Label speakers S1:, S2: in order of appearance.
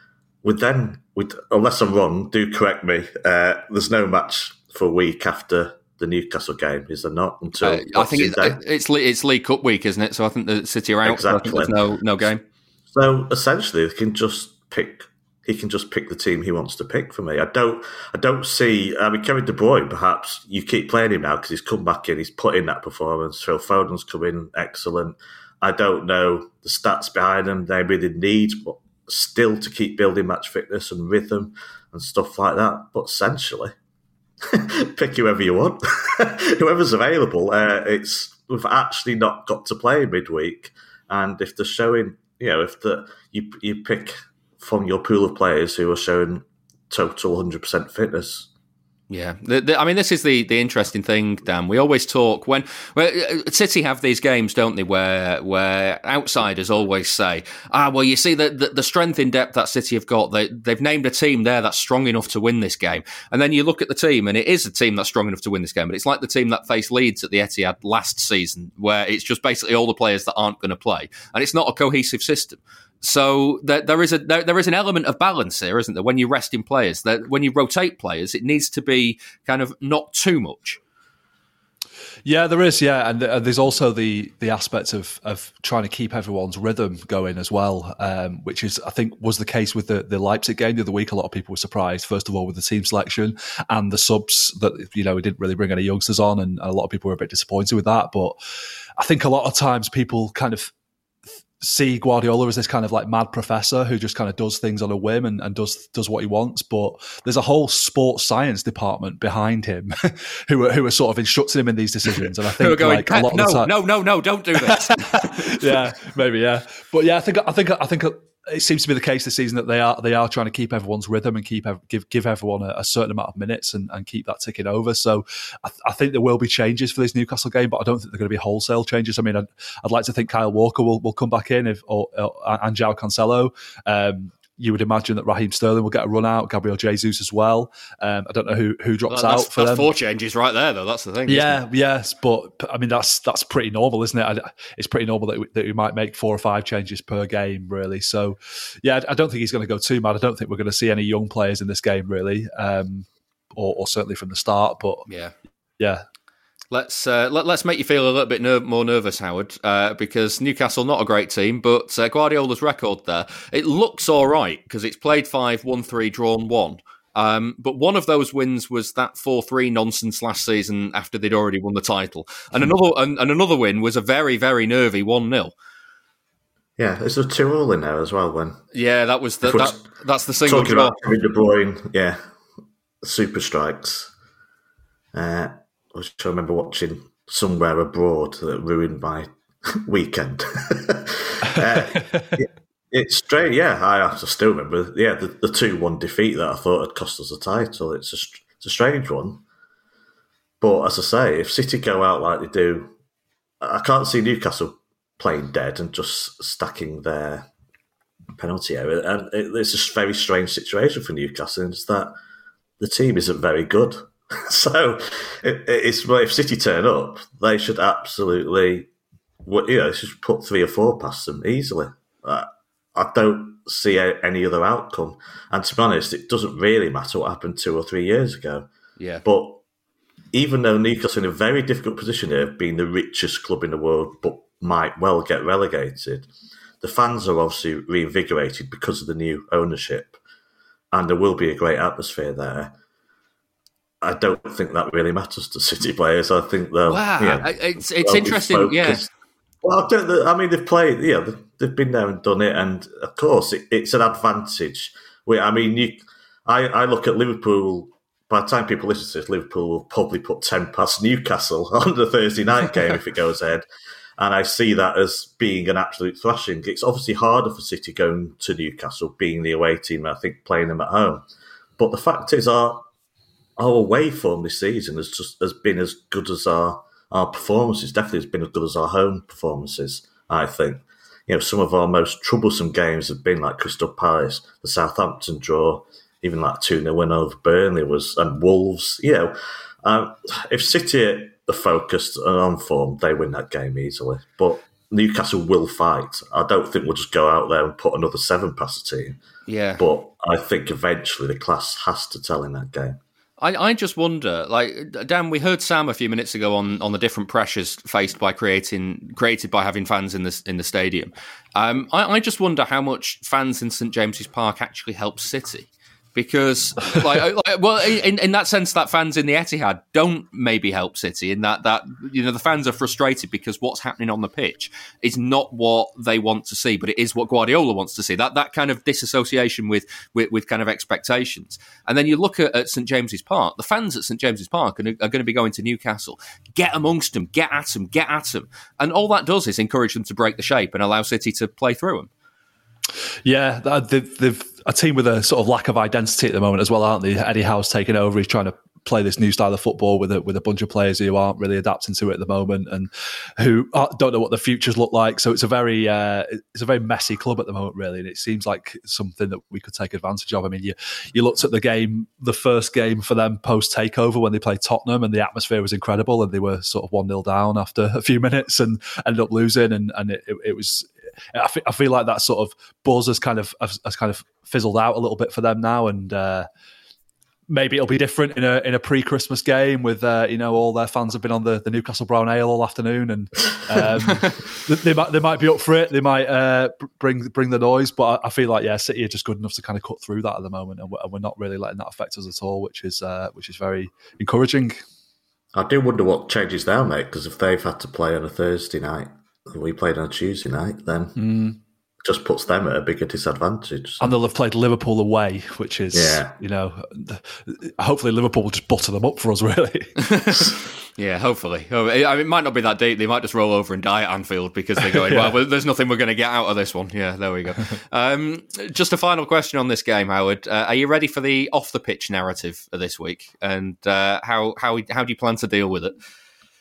S1: We then, we unless I'm wrong, do correct me. Uh, there's no match for a week after the Newcastle game, is there not? Until
S2: uh, I think it's, it's, it's League Cup week, isn't it? So I think the City are out. Exactly. So there's no no game.
S1: So essentially, they can just pick he can just pick the team he wants to pick for me. I don't, I don't see. I mean, Kevin De Bruyne. Perhaps you keep playing him now because he's come back in. He's put in that performance. Phil Foden's come in excellent. I don't know the stats behind them. They really need, but still to keep building match fitness and rhythm and stuff like that. But essentially, pick whoever you want, whoever's available. Uh, it's we've actually not got to play midweek, and if they're showing, you know, if the you you pick from your pool of players who are showing total 100% fitness.
S2: Yeah, the, the, I mean, this is the, the interesting thing, Dan. We always talk when well, uh, City have these games, don't they, where where outsiders always say, "Ah, well, you see the, the, the strength in depth that City have got. They they've named a team there that's strong enough to win this game." And then you look at the team, and it is a team that's strong enough to win this game. But it's like the team that faced Leeds at the Etihad last season, where it's just basically all the players that aren't going to play, and it's not a cohesive system. So there, there is a there, there is an element of balance here, isn't there? When you rest in players, that when you rotate players, it needs to be kind of not too much.
S3: Yeah, there is. Yeah, and there's also the the aspect of of trying to keep everyone's rhythm going as well, um, which is I think was the case with the the Leipzig game the other week. A lot of people were surprised, first of all, with the team selection and the subs that you know we didn't really bring any youngsters on, and a lot of people were a bit disappointed with that. But I think a lot of times people kind of see Guardiola as this kind of like mad professor who just kind of does things on a whim and, and does does what he wants. But there's a whole sports science department behind him who are who are sort of instructing him in these decisions. And I think
S2: going,
S3: like a lot
S2: no,
S3: of the time,
S2: no, no, no, don't do this.
S3: yeah, maybe, yeah, but yeah, I think I think I think it seems to be the case this season that they are they are trying to keep everyone's rhythm and keep give give everyone a, a certain amount of minutes and, and keep that ticking over. So I, th- I, think there will be changes for this Newcastle game, but I don't think they're going to be wholesale changes. I mean, I'd, I'd like to think Kyle Walker will, will come back in if or, or and João Cancelo. Um, you would imagine that Raheem Sterling will get a run out, Gabriel Jesus as well. Um, I don't know who who drops
S2: well,
S3: out for
S2: that's
S3: them.
S2: Four changes right there, though. That's the thing.
S3: Yeah, yes, but I mean that's that's pretty normal, isn't it? It's pretty normal that we, that we might make four or five changes per game, really. So, yeah, I don't think he's going to go too mad. I don't think we're going to see any young players in this game, really, um, or, or certainly from the start. But
S2: yeah,
S3: yeah,
S2: Let's uh, let, us make you feel a little bit ner- more nervous, Howard, uh, because Newcastle not a great team, but uh, Guardiola's record there it looks all right because it's played five, won three, drawn one. Um, but one of those wins was that four three nonsense last season after they'd already won the title, and another and, and another win was a very very nervy one 0
S1: Yeah, there's a two all in there as well. When
S2: yeah, that was the, that, that's the single
S1: talking
S2: draw.
S1: about De Bruyne, yeah, super strikes. Uh, I remember watching somewhere abroad that ruined my weekend. uh, it, it's strange, yeah. I, still remember, yeah, the, the two one defeat that I thought had cost us the title. It's a it's a strange one, but as I say, if City go out like they do, I can't see Newcastle playing dead and just stacking their penalty area. And it, it's a very strange situation for Newcastle. It's that the team isn't very good. so it, it's if City turn up, they should absolutely, you know, should put three or four past them easily. Uh, I don't see any other outcome. And to be honest, it doesn't really matter what happened two or three years ago.
S2: Yeah.
S1: But even though Newcastle in a very difficult position here, being the richest club in the world, but might well get relegated, the fans are obviously reinvigorated because of the new ownership, and there will be a great atmosphere there. I don't think that really matters to City players. I think they'll.
S2: Wow, yeah, it's it's interesting. Yeah.
S1: Well, I, I mean, they've played. Yeah, they've been there and done it, and of course, it, it's an advantage. We, I mean, you, I, I look at Liverpool. By the time people listen to this, Liverpool will probably put ten past Newcastle on the Thursday night game if it goes ahead, and I see that as being an absolute thrashing. It's obviously harder for City going to Newcastle, being the away team. I think playing them at home, but the fact is, our our away form this season has just has been as good as our our performances. Definitely has been as good as our home performances. I think. You know, some of our most troublesome games have been like Crystal Palace, the Southampton draw, even like 2 0 win over Burnley was, and Wolves. You know, um, if City are focused and on form, they win that game easily. But Newcastle will fight. I don't think we'll just go out there and put another seven past the team.
S2: Yeah.
S1: But I think eventually the class has to tell in that game.
S2: I, I just wonder, like Dan, we heard Sam a few minutes ago on, on the different pressures faced by creating created by having fans in the in the stadium. Um, I, I just wonder how much fans in St James's Park actually help City because like, like, well in, in that sense that fans in the Etihad don't maybe help City in that that you know the fans are frustrated because what's happening on the pitch is not what they want to see but it is what Guardiola wants to see. That that kind of disassociation with with, with kind of expectations. And then you look at, at St James's Park. The fans at St James's Park are, are going to be going to Newcastle. Get amongst them get at them get at them and all that does is encourage them to break the shape and allow City to play through them
S3: yeah, they've, they've a team with a sort of lack of identity at the moment as well, aren't they? Eddie Howe's taken over. He's trying to play this new style of football with a, with a bunch of players who aren't really adapting to it at the moment and who don't know what the futures look like. So it's a very uh, it's a very messy club at the moment, really, and it seems like something that we could take advantage of. I mean, you you looked at the game, the first game for them post takeover when they played Tottenham, and the atmosphere was incredible, and they were sort of one 0 down after a few minutes and ended up losing, and and it, it was I, f- I feel like that sort of buzz has kind of has, has kind of fizzled out a little bit for them now, and uh, maybe it'll be different in a in a pre Christmas game with uh, you know all their fans have been on the, the Newcastle Brown Ale all afternoon, and um, they might they might be up for it. They might uh, bring bring the noise, but I, feel like yeah, City are just good enough to kind of cut through that at the moment, and we're, and we're not really letting that affect us at all, which is uh, which is very encouraging.
S1: I do wonder what changes they'll make because if they've had to play on a Thursday night we played on a Tuesday night, then mm. just puts them at a bigger disadvantage.
S3: And they'll have played Liverpool away, which is, yeah. you know, hopefully Liverpool will just butter them up for us, really.
S2: yeah, hopefully. I mean, it might not be that deep. They might just roll over and die at Anfield because they're going, yeah. well, there's nothing we're going to get out of this one. Yeah, there we go. Um, just a final question on this game, Howard. Uh, are you ready for the off the pitch narrative of this week? And uh, how, how, how do you plan to deal with it?